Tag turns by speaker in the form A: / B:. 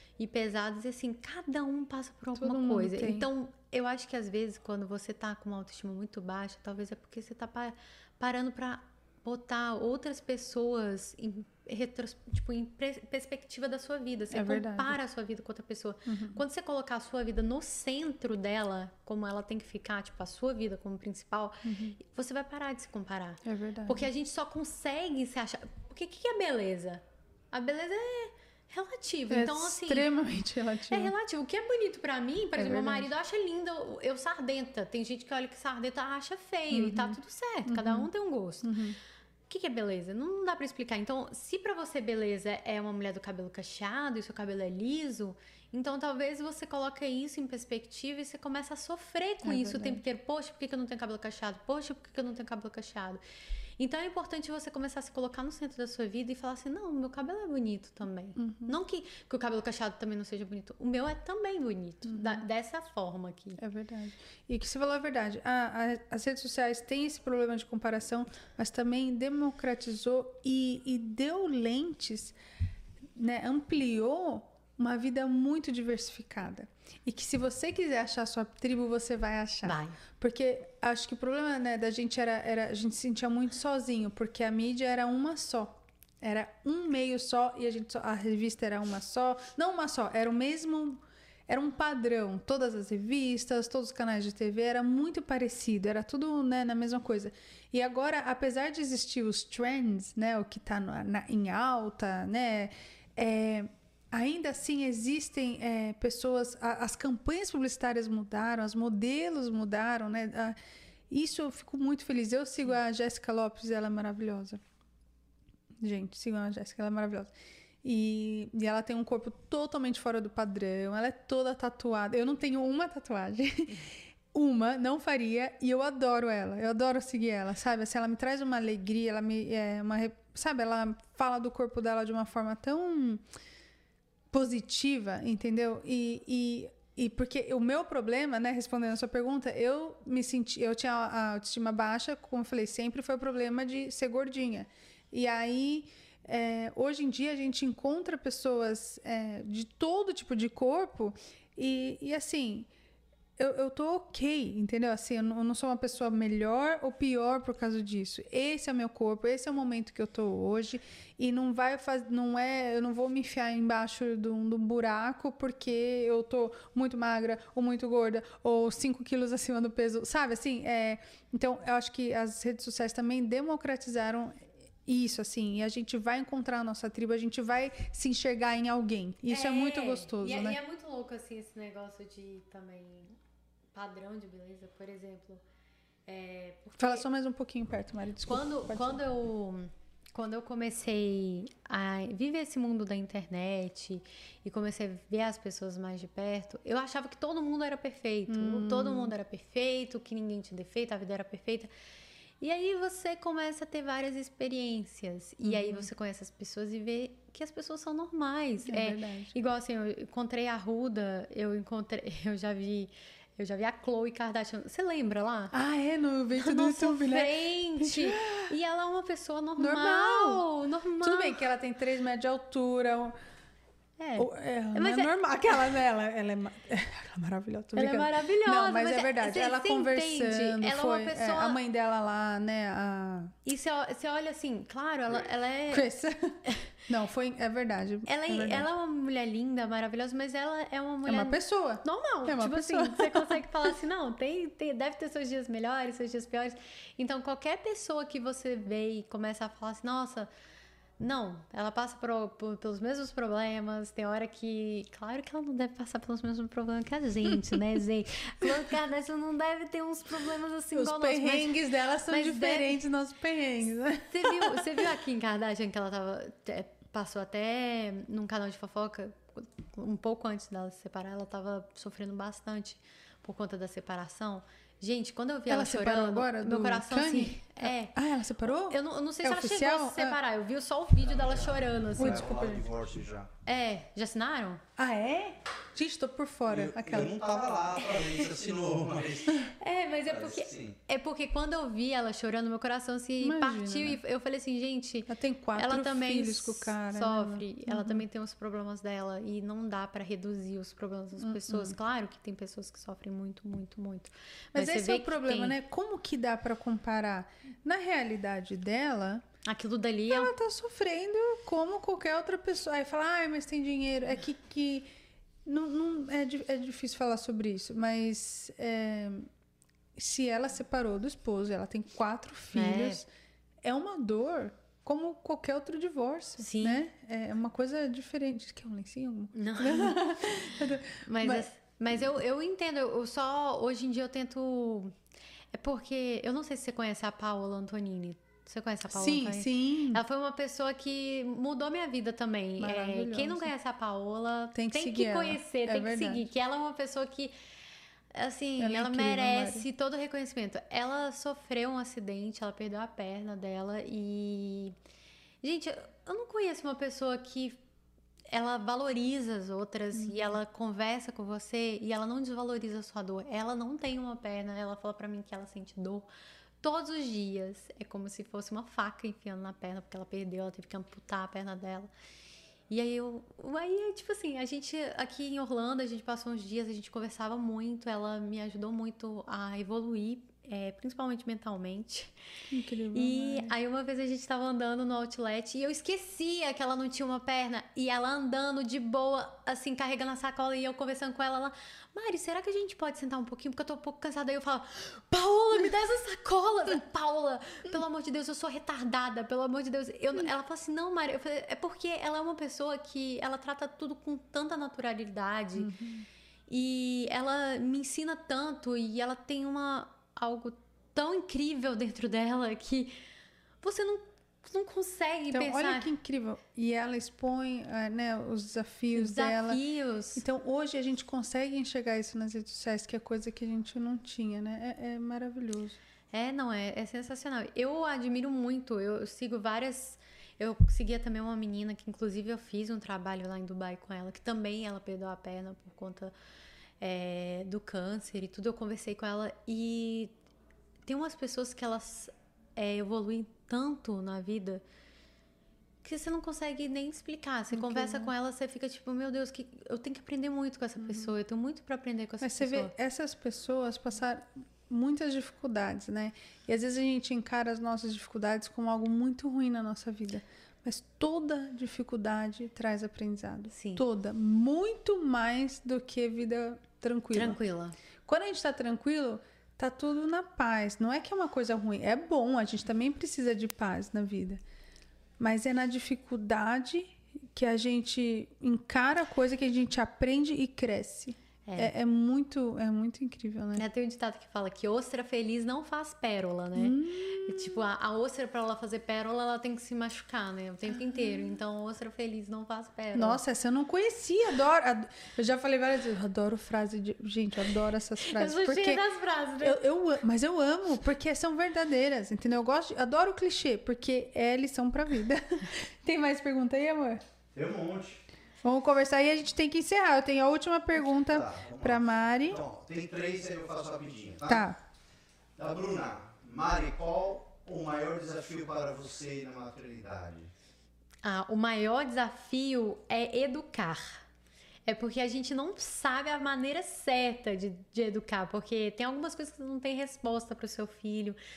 A: e pesados. E assim, cada um passa por alguma
B: Todo
A: coisa. Então, eu acho que às vezes, quando você tá com uma autoestima muito baixa, talvez é porque você tá pa- parando pra botar outras pessoas em, retros, tipo, em perspectiva da sua vida. Você
B: É verdade. Uhum.
A: compara a sua vida com outra pessoa. Quando você colocar a sua vida no centro dela, como ela tem que ficar, tipo, a sua vida como principal,
B: Uhum.
A: você vai parar de se comparar.
B: É verdade.
A: Porque a gente só consegue se achar. Porque o que, que é beleza? A beleza é relativo.
B: É
A: então, assim.
B: extremamente relativo.
A: É relativo. O que é bonito pra mim, por
B: É
A: exemplo, meu
B: verdade.
A: marido acha lindo eu- sardenta. Tem gente que olha que sardenta acha feio e
B: Uhum.
A: tá tudo certo. Cada um tem um gosto. O que, que é beleza? Não dá pra explicar. Então, se pra você beleza é uma mulher do cabelo cacheado e seu cabelo é liso, então talvez você coloque isso em perspectiva e você começa a sofrer com
B: É
A: isso o
B: verdade.
A: tempo inteiro. Poxa, por que, que eu não tenho cabelo cacheado? Poxa, por que, que eu não tenho cabelo cacheado? Então é importante você começar a se colocar no centro da sua vida e falar assim: não, meu cabelo é bonito também.
B: Uhum.
A: Não que, que o cabelo cacheado também não seja bonito. O meu é também bonito.
B: Uhum.
A: da- dessa forma aqui.
B: É verdade. E que você falou a verdade. A- a- as redes sociais têm esse problema de comparação, mas também democratizou e, e deu lentes, né, ampliou uma vida muito diversificada. E que se você quiser achar sua tribo, você vai achar.
A: Vai.
B: Porque acho que o problema né, da gente era, era. A gente se sentia muito sozinho, porque a mídia era uma só. Era um meio só e a, gente só- a revista era uma só. Não uma só, era o mesmo. Era um padrão. Todas as revistas, todos os canais de TV era muito parecido, era tudo né, na mesma coisa. E agora, apesar de existir os trends, né, o que está em alta, né, é, ainda assim existem é, pessoas. a- as campanhas publicitárias mudaram, os modelos mudaram, né? a- isso eu fico muito feliz. Eu sigo a Jéssica Lopes, ela é maravilhosa. Gente, sigam a Jéssica, ela é maravilhosa. E, e ela tem um corpo totalmente fora do padrão, ela é toda tatuada. Eu não tenho uma tatuagem. uma, não faria, e eu adoro ela. Eu adoro seguir ela, sabe? Assim, ela me traz uma alegria, ela me. É, uma, sabe, ela fala do corpo dela de uma forma tão positiva, entendeu? E, e, e porque o meu problema, né, respondendo a sua pergunta, eu me senti, eu tinha a autoestima baixa, como eu falei, sempre foi o problema de ser gordinha. E aí, é, hoje em dia, a gente encontra pessoas é, de todo tipo de corpo e, e assim, eu, eu tô ok, entendeu? Assim, eu não, eu não sou uma pessoa melhor ou pior por causa disso. Esse é o meu corpo, esse é o momento que eu tô hoje e não vai fazer, não é, eu não vou me enfiar embaixo de um, de um buraco porque eu tô muito magra ou muito gorda ou 5 quilos acima do peso, sabe? Assim, é, então eu acho que as redes sociais também democratizaram isso, assim, e a gente vai encontrar a nossa tribo, a gente vai se enxergar em alguém. Isso é, muito gostoso,
A: e é,
B: né?
A: E é muito louco, assim, esse negócio de também padrão de beleza, por exemplo. É,
B: Fala só mais um pouquinho perto, Mari, desculpa.
A: quando, quando eu quando eu comecei a viver esse mundo da internet e comecei a ver as pessoas mais de perto, eu achava que todo mundo era perfeito.
B: Hum.
A: Todo mundo era perfeito, que ninguém tinha defeito, a vida era perfeita. E aí você começa a ter várias experiências. E aí você conhece as pessoas e vê que as pessoas são normais.
B: Uhum. É verdade.
A: Igual assim, eu encontrei a Ruda, eu encontrei, eu já vi, eu já vi a Chloe Kardashian. Você lembra lá?
B: Ah, é, no evento do YouTube, né?
A: frente. E ela é uma pessoa normal.
B: Normal.
A: Normal.
B: Tudo bem que ela tem 3 metros de altura.
A: É.
B: ou- é, não
A: Mas
B: é,
A: é-
B: normal. Aquela, né? Ela, ela, é, ela é maravilhosa.
A: Ela é maravilhosa.
B: Não, mas, é verdade.
A: você-
B: ela conversando.
A: Ela
B: foi,
A: é uma
B: é,
A: pessoa.
B: a mãe dela lá, né? A
A: E você, você olha assim, claro, ela, ela é.
B: Chris. Não, foi. É verdade.
A: Ela é,
B: é, verdade.
A: ela é uma mulher linda, maravilhosa, mas ela é uma
B: É
A: mulher
B: uma pessoa.
A: normal.
B: É uma
A: tipo
B: pessoa.
A: assim, você consegue falar assim, não, tem, tem, deve ter seus dias melhores, seus dias piores. Então, qualquer pessoa que você vê e começa a falar assim, nossa, não, ela passa por- por- pelos mesmos problemas, tem hora que. Claro que ela não deve passar pelos mesmos problemas que a gente, né, gente? Chloe Kardashian não deve ter uns problemas assim
B: Os
A: igual nós, mas-
B: perrengues dela são diferentes dos nossos perrengues, né?
A: Você viu, você viu a Kim Kardashian que ela tava. é, Passou até num canal de fofoca, um pouco antes dela se separar, ela tava sofrendo bastante por conta da separação. Gente, quando eu vi ela,
B: Ela
A: chorando,
B: agora
A: meu
B: do
A: coração
B: Kanye?
A: assim. É.
B: Ah, ela separou?
A: Eu não, eu não sei
B: É
A: se ela
B: oficial?
A: chegou a se
B: Ah.
A: separar. Eu vi só o vídeo dela chorando, assim.
C: Vai
B: desculpa, gente.
C: divórcio já.
A: É, já assinaram?
B: Ah, é? Gente, tô por fora.
C: Eu,
B: Aquela.
C: eu não tava lá pra ver se assinou, mas.
A: É, mas é porque.
C: sim.
A: É porque quando eu vi ela chorando, meu coração se
B: Imagina,
A: partiu
B: né?
A: e eu falei assim, gente,
B: Ela tem quatro
A: ela também
B: filhos com o cara. né,
A: sofre, ela
B: Uhum.
A: também tem os problemas dela e não dá pra reduzir os problemas
B: Uhum.
A: das pessoas. Claro que tem pessoas que sofrem muito, muito, muito.
B: Mas,
A: você
B: esse é o problema,
A: tem-
B: né? Como que dá pra comparar? Na realidade dela,
A: Aquilo dali é
B: ela tá sofrendo como qualquer outra pessoa. Aí fala, ai, mas tem dinheiro. É que. que não, não- é, é difícil falar sobre isso, mas é, se ela separou do esposo, ela tem quatro filhos, é, uma dor como qualquer outro divórcio,
A: Sim.
B: né? É uma coisa diferente. Quer um lencinho?
A: Não. mas,
B: Mas-
A: mas, eu, eu entendo, eu só hoje em dia eu tento. É porque. Eu não sei se você conhece a Paola Antonini. Você conhece a Paola
B: Sim,
A: Antonini?
B: sim.
A: Ela foi uma pessoa que mudou minha vida também. É, quem não conhece a Paola
B: Tem que seguir ela.
A: conhecer,
B: É
A: tem que seguir. Que ela é uma pessoa que, assim,
B: Ela
A: ela,
B: é incrível,
A: merece todo o reconhecimento. Ela sofreu um acidente, ela perdeu a perna dela e. Gente, eu não conheço uma pessoa que ela valoriza as outras
B: Uhum.
A: e ela conversa com você e ela não desvaloriza a sua dor. Ela não tem uma perna, ela fala pra mim que ela sente dor todos os dias. É como se fosse uma faca enfiando na perna porque ela perdeu, ela teve que amputar a perna dela. E aí eu, aí tipo assim, a gente aqui em Orlando, a gente passou uns dias, a gente conversava muito, ela me ajudou muito a evoluir, é, principalmente mentalmente.
B: Incrível.
A: E
B: Mari.
A: aí uma vez a gente tava andando no outlet e eu esquecia que ela não tinha uma perna. E ela andando de boa, assim, carregando a sacola e eu conversando com ela, ela, Mari, será que a gente pode sentar um pouquinho? Porque eu tô um pouco cansada. Aí eu falo, Paola, me dá essa sacola. Eu, Paola, pelo amor de Deus, eu sou retardada, pelo amor de Deus. Eu, ela falou assim, não, Mari, eu falei, é porque ela é uma pessoa que ela trata tudo com tanta naturalidade. E ela me ensina tanto e ela tem uma algo tão incrível dentro dela que você não, não consegue
B: Então,
A: pensar
B: olha que incrível. E ela expõe eh, né, os desafios, dela.
A: desafios.
B: Então, hoje a gente consegue enxergar isso nas redes sociais, que é coisa que a gente não tinha, né? É, é maravilhoso.
A: É, não, é, é sensacional. Eu admiro muito, eu, eu sigo várias. Eu seguia também uma menina que, inclusive, eu fiz um trabalho lá em Dubai com ela, que também ela perdeu a perna por conta é, do câncer e tudo. Eu conversei com ela e tem umas pessoas que elas é, evoluem tanto na vida que você não consegue nem explicar. Você conversa com ela, você fica tipo, meu Deus, que eu tenho que aprender muito com essa pessoa, eu tenho muito para aprender com essa
B: Mas você
A: pessoa.
B: vê, essas pessoas passaram muitas dificuldades, né? E às vezes a gente encara as nossas dificuldades como algo muito ruim na nossa vida. Mas toda dificuldade traz aprendizado.
A: Sim.
B: Toda. Muito mais do que vida tranquila.
A: Tranquila.
B: Quando a gente tá tranquilo, tá tudo na paz. Não é que é uma coisa ruim. É bom, a gente também precisa de paz na vida. Mas é na dificuldade que a gente encara a coisa que a gente aprende e cresce. É, é muito, é muito incrível, né?
A: É, tem um ditado que fala que ostra feliz não faz pérola, né?
B: Hum.
A: E, tipo, a, a ostra, pra ela fazer pérola, ela tem que se machucar, né? O tempo inteiro.
B: Ah.
A: Então, ostra feliz não faz pérola.
B: Nossa, essa eu não conhecia, adoro. ad- Eu já falei várias vezes, eu adoro frase de. Gente, eu adoro essas
A: eu
B: frases.
A: sou
B: porque
A: cheia das frases, né?
B: eu, eu mas eu amo, porque são verdadeiras, entendeu? Eu gosto, de- adoro o clichê, porque é lição pra vida. Tem mais pergunta aí, amor?
C: Tem um monte.
B: Vamos conversar e a gente tem que encerrar. Eu tenho a última pergunta
C: Tá, lá.
B: Mari.
C: Então, tem três aí eu faço rapidinho, tá?
B: Tá.
C: Da Bruna. Mari, qual o maior desafio para você na maternidade?
A: Ah, o maior desafio é educar. É porque a gente não sabe a maneira certa de, de educar, porque tem algumas coisas que não tem resposta para o seu filho.